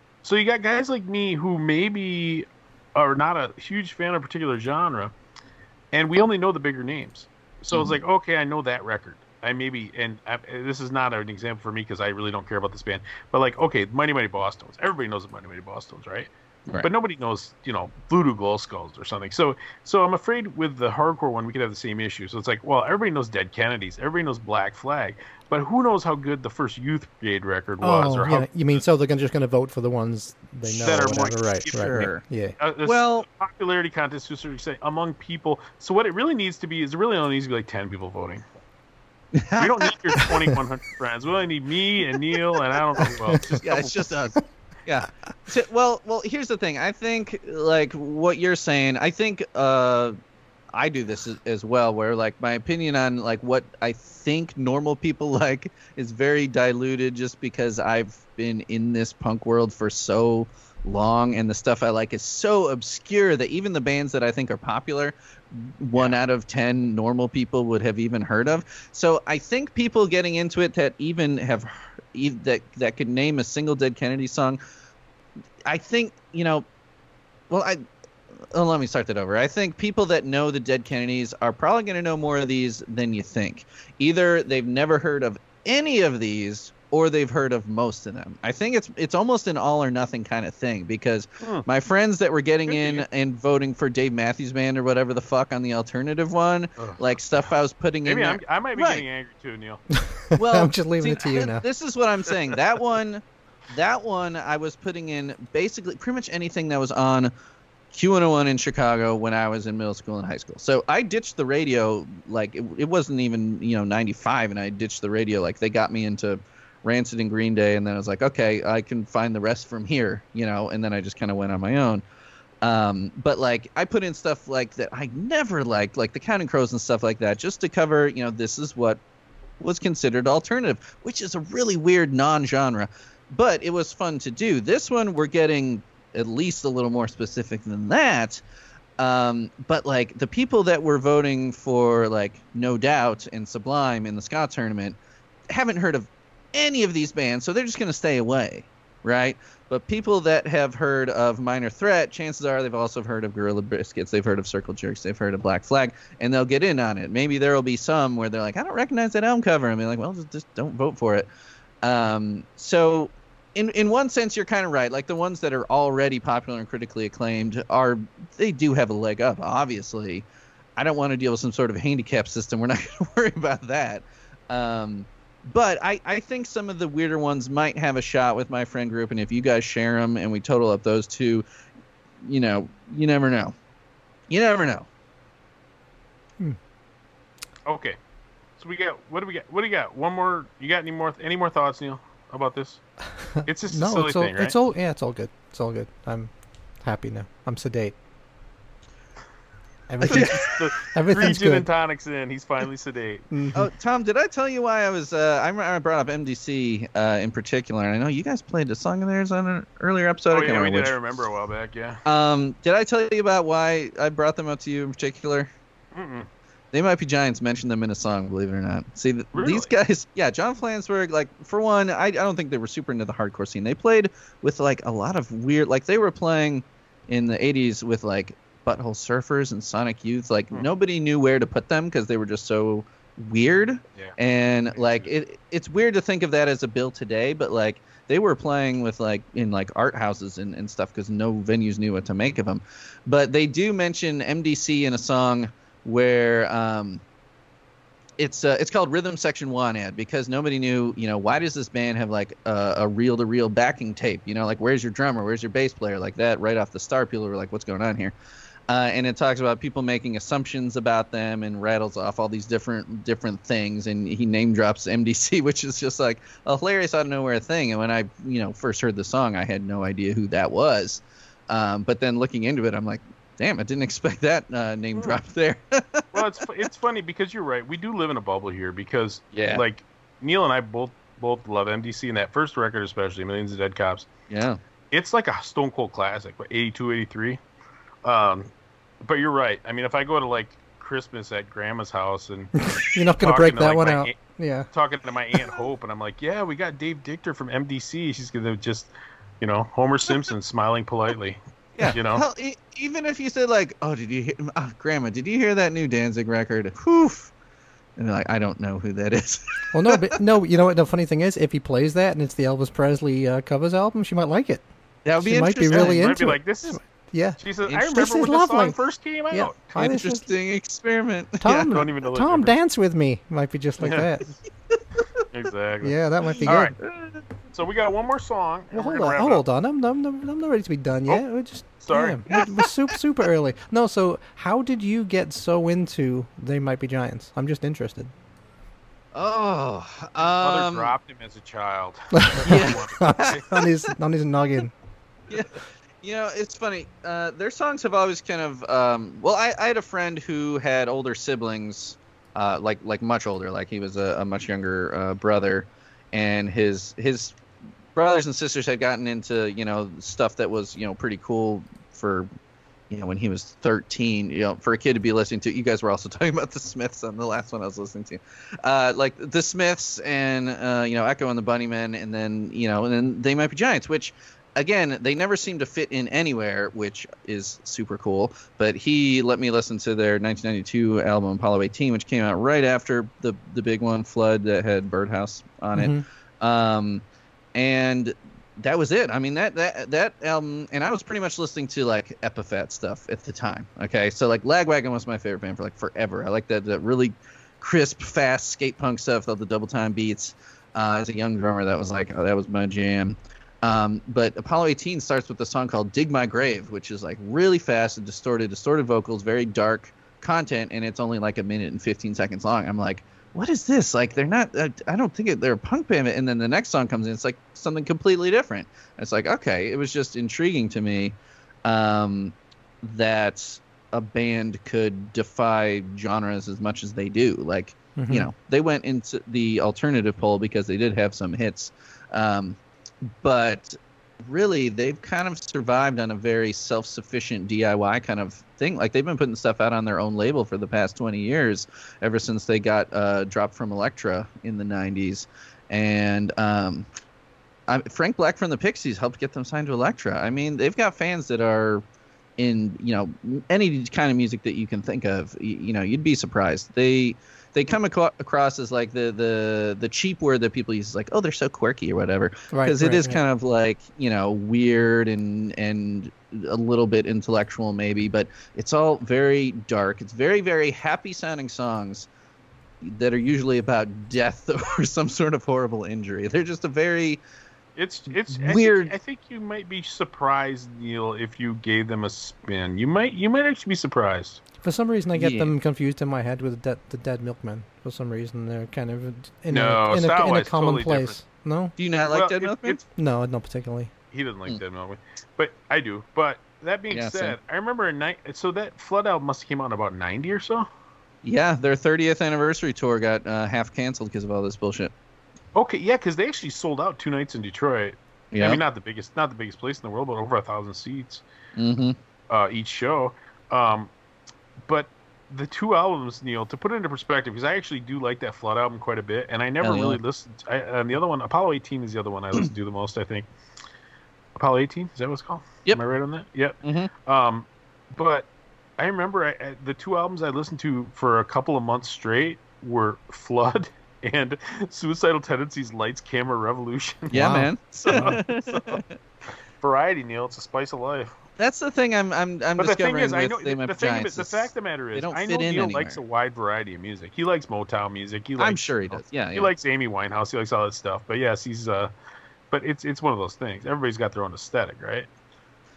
So you got guys like me who maybe are not a huge fan of a particular genre, and we only know the bigger names. So it's like, okay, I know that record. I maybe, and I, this is not an example for me because I really don't care about this band. But like, okay, Mighty Mighty Bosstones. Everybody knows the Mighty Mighty Bosstones, right? Right. but nobody knows, you know, Voodoo Glow Skulls or something. So, so I'm afraid with the hardcore one, we could have the same issue. So it's like, well, everybody knows Dead Kennedys, everybody knows Black Flag, but who knows how good the first Youth Brigade record was, Oh, or how. You mean so they're just going to vote for the ones they know? That are more- right, Sure. right. Yeah. uh, Well- popularity contest to a certain extent among people. So what it really needs to be is it really only needs to be like ten people voting. We don't need your 2,100 friends. We only need me and Neil and I don't know who else. Just yeah, it's just us. Yeah. So- well, well, here's the thing. I think like what you're saying. I think uh, I do this as, as well, where like my opinion on like what I think normal people like is very diluted, just because I've been in this punk world for so long, and the stuff I like is so obscure that even the bands that I think are popular. One out of ten normal people would have even heard of. So I think people getting into it that even have that that could name a single Dead Kennedy song. I think you know. Well, I. Oh, let me start that over. I think people that know the Dead Kennedys are probably going to know more of these than you think. Either they've never heard of any of these, or they've heard of most of them. I think it's it's almost an all or nothing kind of thing because Hmm. my friends that were getting Could in be. and voting for Dave Matthews Band or whatever the fuck on the alternative one, Ugh. like stuff I was putting Maybe in. I'm, I might be Right. getting angry too, Neil. well, I'm just leaving see, it to you thi- now. This is what I'm saying. That one, that one, I was putting in basically pretty much anything that was on Q101 in Chicago when I was in middle school and high school. So I ditched the radio like it, it wasn't even you know 95, and I ditched the radio like they got me into Rancid and Green Day, and then I was like, okay, I can find the rest from here, you know, and then I just kind of went on my own. Um, but like I put in stuff like that I never liked, like the Counting Crows and stuff like that, just to cover, you know, this is what was considered alternative, which is a really weird non-genre, but it was fun to do. This one we're getting at least a little more specific than that. Um, but like the people that were voting for like No Doubt and Sublime in the ska tournament haven't heard of any of these bands, so they're just going to stay away, right? But people that have heard of Minor Threat, chances are they've also heard of Gorilla Biscuits, they've heard of Circle Jerks, they've heard of Black Flag, and they'll get in on it. Maybe there will be some where they're like, I don't recognize that album cover. and be like, well, just, just don't vote for it. Um, so, in in one sense, you're kind of right. Like the ones that are already popular and critically acclaimed are they do have a leg up. Obviously, I don't want to deal with some sort of handicap system. We're not going to worry about that. Um, but I, I think some of the weirder ones might have a shot with my friend group, and if you guys share them and we total up those two, you know, you never know. You never know. Hmm. Okay. So we got what do we got? What do you got? One more? You got any more? Any more thoughts, Neil, about this? It's just a no, silly it's all, thing, right? it's all yeah, it's all good. It's all good. I'm happy now. I'm sedate. Everything's, the three everything's gin good. and tonics in, he's finally sedate. Mhm. Oh, Tom, did I tell you why I was? Uh, I, brought up MDC uh, in particular, and I know you guys played a song of theirs on an earlier episode. Oh I can't yeah, we remember did. I remember a while back. Yeah. Um, did I tell you about why I brought them up to you in particular? Mm-mm. They Might Be Giants mentioned them in a song, believe it or not. See, th- Really? these guys, yeah, John Flansburgh, like, for one, I, I don't think they were super into the hardcore scene. They played with, like, a lot of weird, like, they were playing in the 80s with, like, Butthole Surfers and Sonic Youth. Like, Hmm. nobody knew where to put them because they were just so weird. Yeah. And, like, it, it's weird to think of that as a bill today, but, like, they were playing with like in like art houses and, and stuff because no venues knew what to make of them but they do mention mdc in a song where um, it's uh, it's called Rhythm Section Want Ad because nobody knew you know why does this band have like a, a reel to reel backing tape you know like where's your drummer where's your bass player like that right off the start people were like what's going on here uh, and it talks about people making assumptions about them and rattles off all these different different things and he name drops MDC which is just like a hilarious out of nowhere thing and when I you know first heard the song I had no idea who that was um, but then looking into it I'm like damn I didn't expect that uh, name Hmm. drop there well, it's it's funny because you're right. We do live in a bubble here because Yeah. like Neil and I both both love MDC and that first record especially Millions of Dead Cops. yeah It's like a Stone Cold classic, what 82, 83. Um, but you're right. I mean, if I go to like Christmas at Grandma's house and You're not gonna break that like, one out. aunt- Yeah. talking to my aunt Hope, and I'm like, "Yeah, we got Dave Dictor from MDC." She's gonna just, you know, Homer Simpson smiling politely. Yeah, You know? Hell, e- even if you said like, "Oh, did you hear, oh, Grandma? Did you hear that new Danzig record?" Whew. And they're like, "I don't know who that is." Well, no, but no. You know what? The funny thing is, if he plays that and it's the Elvis Presley uh, covers album, she might like it. That would be She might be really Might into be it. like this is. Yeah. She says, I This remember is when the lovely. song first came out. Yeah. I just- Interesting experiment. Tom, don't even know Tom, dance with me. Might be just like Yeah. that. Exactly. Yeah, that might be All good. right. So we got one more song. Well, hold on, wrap it up. hold on. I'm, I'm, I'm, I'm not ready to be done yet. We're just sorry. damn, we're, we're super, super early. No, so how did you get so into They Might Be Giants? I'm just interested. Oh, Mother um, dropped him as a child. Yeah. on his on his noggin. yeah. You know, it's funny. Uh, their songs have always kind of. Um, well, I, I had a friend who had older siblings, uh, like like much older, like he was a, a much younger uh, brother, and his his brothers and sisters had gotten into you know stuff that was you know pretty cool for you know when he was 13 you know for a kid to be listening to you guys were also talking about the smiths on the last one i was listening to uh, like the smiths and uh, you know echo and the bunnymen and then you know and then they might be giants which again they never seem to fit in anywhere which is super cool but he let me listen to their 1992 album apollo 18 which came out right after the the big one flood that had birdhouse on it Mhm. um, and that was it. I mean that that that album, and I was pretty much listening to like Epitaph stuff at the time. Okay, so like Lagwagon was my favorite band for like forever. I like that that really crisp, fast skate punk stuff, all the double time beats. Uh, as a young drummer, that was like oh, that was my jam. Um, but Apollo 18 starts with a song called "Dig My Grave," which is like really fast and distorted, distorted vocals, very dark content, and it's only like a minute and 15 seconds long. I'm like, what is this? Like, they're not. I, I don't think it, they're a punk band. And then the next song comes in, it's like something completely different. It's like, okay, it was just intriguing to me um, that a band could defy genres as much as they do. Like, Mhm. you know, they went into the alternative poll because they did have some hits. Um, but really, they've kind of survived on a very self sufficient DIY kind of thing. Like, they've been putting stuff out on their own label for the past 20 years, ever since they got uh, dropped from Elektra in the 90s. And, um, I, Frank Black from the Pixies helped get them signed to Elektra. I mean, they've got fans that are in you know any kind of music that you can think of. You, you know, you'd be surprised. They they come across as like the the the cheap word that people use, like oh they're so quirky or whatever, Right, because it right, is right. kind of like you know weird and and a little bit intellectual maybe, but it's all very dark. It's very very happy sounding songs that are usually about death or some sort of horrible injury. They're just a very It's it's I Weird. think, I think you might be surprised, Neil, if you gave them a spin. You might you might actually be surprised. For some reason, I get Yeah. them confused in my head with the dead, the dead milkman. For some reason, they're kind of in No, a in a, in a common totally place. No, do you not like Well, Dead it- Milkman? no, not particularly. He doesn't like Hmm. Dead Milkman, but I do. But that being Yeah, said, same. I remember a night. So that Flood album must have came out in about ninety or so. Yeah, their 30th anniversary tour got uh, half canceled because of all this bullshit. Okay, yeah, because they actually sold out two nights in Detroit. Yeah. I mean, not the biggest, not the biggest place in the world, but over a thousand seats hmm uh, each show. Um, but the two albums, Neil, to put it into perspective, because I actually do like that Flood album quite a bit, and I never yeah. really listened. I, and the other one, Apollo 18, is the other one I listen to the most. I think Apollo 18 is that what it's called? Yep. Am I right on that? Yep. hmm Um, but I remember I, I, the two albums I listened to for a couple of months straight were Flood and Suicidal Tendencies, Lights, Camera, Revolution. Yeah, Wow. man. So- so- variety, Neil. It's a spice of life. That's the thing I'm I'm I'm But the thing discovering is, I know the, the thing of Giants it, the fact of the matter they is, don't I fit know in Neil anywhere. likes a wide variety of music. He likes Motown music. He likes, I'm sure he does. Yeah, He yeah. likes Amy Winehouse. He likes all that stuff. But yes, he's uh, but it's it's one of those things. Everybody's got their own aesthetic, right?